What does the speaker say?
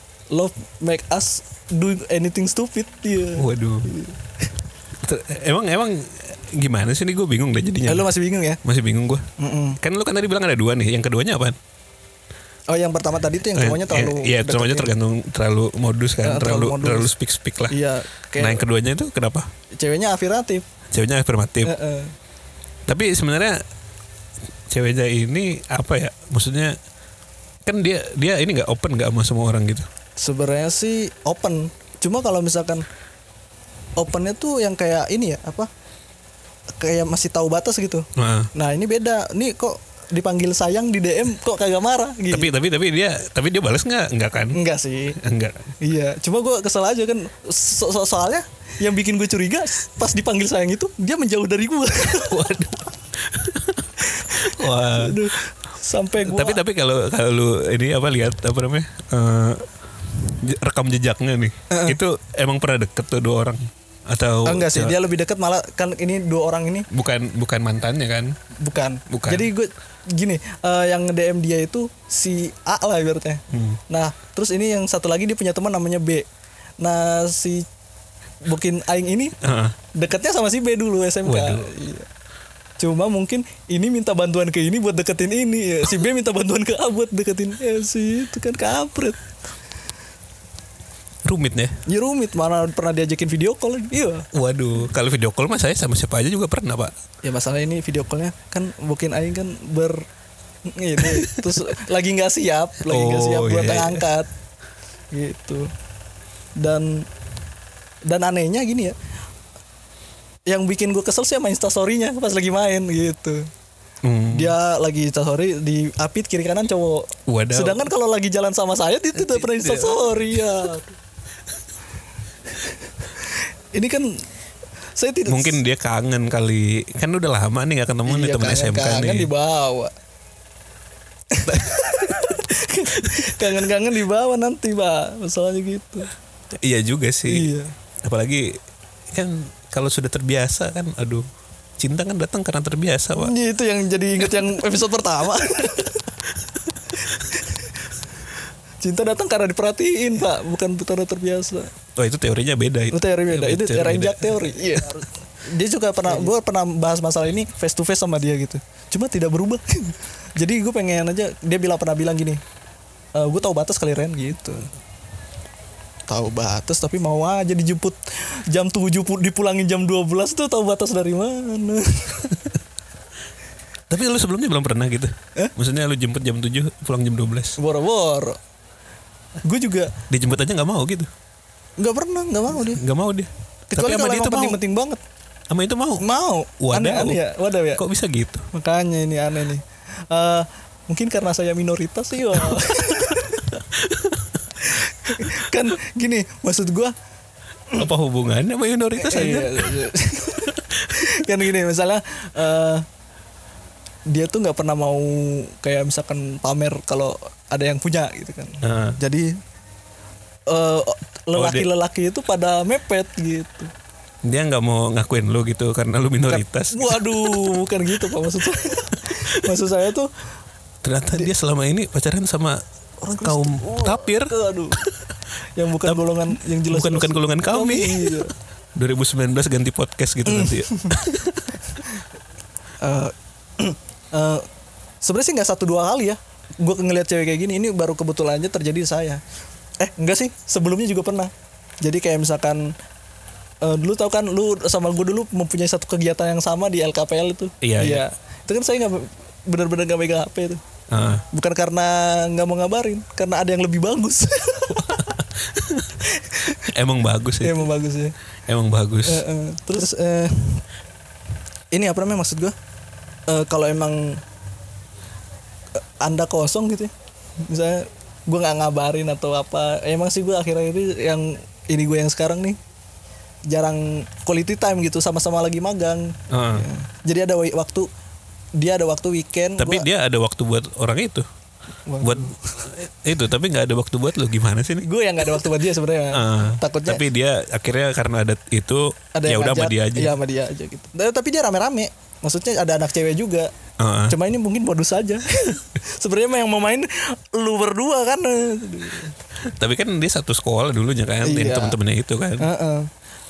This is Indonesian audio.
love make us do anything stupid iya waduh Ter- emang emang gimana sih nih gue bingung deh Eh, jadinya lu masih bingung ya masih bingung gue Mm-mm. kan lu kan tadi bilang ada dua nih yang keduanya apaan oh yang pertama tadi tuh yang semuanya Eh, terlalu iya deketin. semuanya tergantung terlalu modus Eh, terlalu kan terlalu modus. terlalu speak speak lah iya nah kayak yang keduanya itu kenapa ceweknya afirmatif ceweknya Eh, afirmatif eh. tapi sebenarnya ceweknya ini apa ya maksudnya kan dia dia ini nggak open nggak sama semua orang gitu sebenarnya sih open cuma kalau misalkan opennya tuh yang kayak ini ya apa kayak masih tahu batas gitu Nah, nah ini beda nih kok dipanggil sayang di DM kok kagak marah gitu tapi tapi tapi dia tapi dia balas nggak nggak kan enggak sih enggak Iya, cuma gue kesel aja kan so so- soalnya yang bikin gue curiga pas dipanggil sayang itu dia menjauh dari gue. waduh wah Aduh, sampai gue. tapi tapi kalau kalau lu ini apa lihat apa namanya eh, je- rekam jejaknya nih itu emang pernah deket tuh dua orang atau Ah, enggak sih, atau- dia lebih dekat malah kan ini dua orang ini bukan bukan mantannya kan bukan. Bukan. Jadi gue gini, eh, yang DM dia itu si A lah ibaratnya. Hmm. Nah, terus ini yang satu lagi dia punya teman namanya B. Nah, si Bukin Aing ini Heeh. deketnya sama si B dulu SMK. Waduh. Iya. Cuma mungkin ini minta bantuan ke ini buat deketin ini, ya. si B minta bantuan ke A buat deketin ya, si itu kan kampret. rumit ya Ya rumit mana pernah diajakin video call? Iya. waduh kalau video call mah saya sama siapa aja juga pernah pak Ya masalah ini video callnya kan bukin aing kan ber gitu. terus lagi nggak siap, lagi nggak Oh, siap buat iya, iya. angkat. Gitu. Dan dan anehnya gini ya. Yang bikin gue kesel sih sama instastory-nya pas lagi main gitu. Hmm. dia lagi instastory di apit kiri kanan cowok Wadaw. sedangkan kalau lagi jalan sama saya dia tidak iya. pernah instastory ya ini kan saya tidak mungkin dia kangen kali kan udah lama nih gak ketemu nih Iya, temen kangen- SMK kangen nih dibawa kangen-kangen dibawa nanti pak masalahnya gitu iya juga sih iya apalagi kan kalau sudah terbiasa kan aduh cinta kan datang karena terbiasa pak Iya, itu yang jadi inget yang episode pertama. Cinta datang karena diperhatiin, Pak, bukan putaran terbiasa. oh itu teorinya beda Itu teori beda. Itu teori teori Iya, beda. Iya, injak teori. Iya. Dia juga pernah, gue pernah bahas masalah ini face to face sama dia gitu. Cuma tidak berubah. Jadi gue pengen aja dia bilang pernah bilang gini, e, gue tahu batas kali Ren gitu. Tahu batas tapi mau aja dijemput jam 7 pu- dipulangin jam 12 tuh tahu batas dari mana? tapi lu sebelumnya belum pernah gitu maksudnya lu jemput jam 7 pulang jam 12 Boro-boro. Gue juga dijemput aja nggak mau gitu nggak pernah, nggak mau dia. nggak mau dia Kecuali kalau tapi sama dia emang itu mau penting-penting banget. sama itu mau Mau. Wadaw. Aneh, aneh ya, wadaw ya. kok bisa gitu Makanya ini aneh nih. Eh mungkin karena saya minoritas sih. Wak. kan gini, maksud gua apa hubungannya mayoritas Iya, aja iya, iya. kan gini misalnya eh, dia tuh nggak pernah mau kayak misalkan pamer kalau ada yang punya gitu kan Heeh. jadi eh, lelaki-lelaki itu pada mepet gitu dia nggak mau ngakuin lu gitu karena lu minoritas waduh bukan gitu pak maksud saya maksud saya tuh ternyata dia selama ini pacaran sama Orang Kristen. Oh. kaum tapir aduh yang bukan golongan yang jelas bukan bukan golongan kami Iya. 2019 ganti podcast gitu nanti ya. Eh, eh, sebenarnya sih nggak satu dua kali ya gue ngelihat cewek kayak gini ini baru kebetulan aja terjadi di saya eh enggak sih sebelumnya juga pernah jadi kayak misalkan eh, dulu tau kan lu sama gue dulu mempunyai satu kegiatan yang sama di LKPL itu Iya, iya. itu kan saya nggak benar-benar nggak megang HP itu Ah. bukan karena nggak mau ngabarin karena ada yang lebih bagus emang bagus ya ya. emang bagus ya Emang bagus. Eh, eh, terus eh, ini apa namanya maksud gue Eh, kalau emang eh, anda kosong gitu ya, misalnya gue nggak ngabarin atau apa emang sih gue akhir-akhir ini yang ini gue yang sekarang nih jarang quality time gitu sama-sama lagi magang Ya. Ah. iya. jadi ada wa- waktu dia ada waktu weekend Tapi gua- dia ada waktu buat orang itu. Waktu. Buat itu tapi nggak ada waktu buat lo gimana sih nih? gue yang nggak ada waktu buat dia sebenarnya Ah, Eh, takutnya tapi dia akhirnya karena ada itu ada ya yang udah sama ngajak, dia aja. iya, sama dia aja gitu Dan- tapi dia rame-rame maksudnya ada anak cewek juga Heeh. cuma ini mungkin modus aja sebenarnya mah yang mau main lu berdua kan Tapi kan dia satu sekolah dulunya kan, ini Iya. teman-temannya itu kan. Heeh.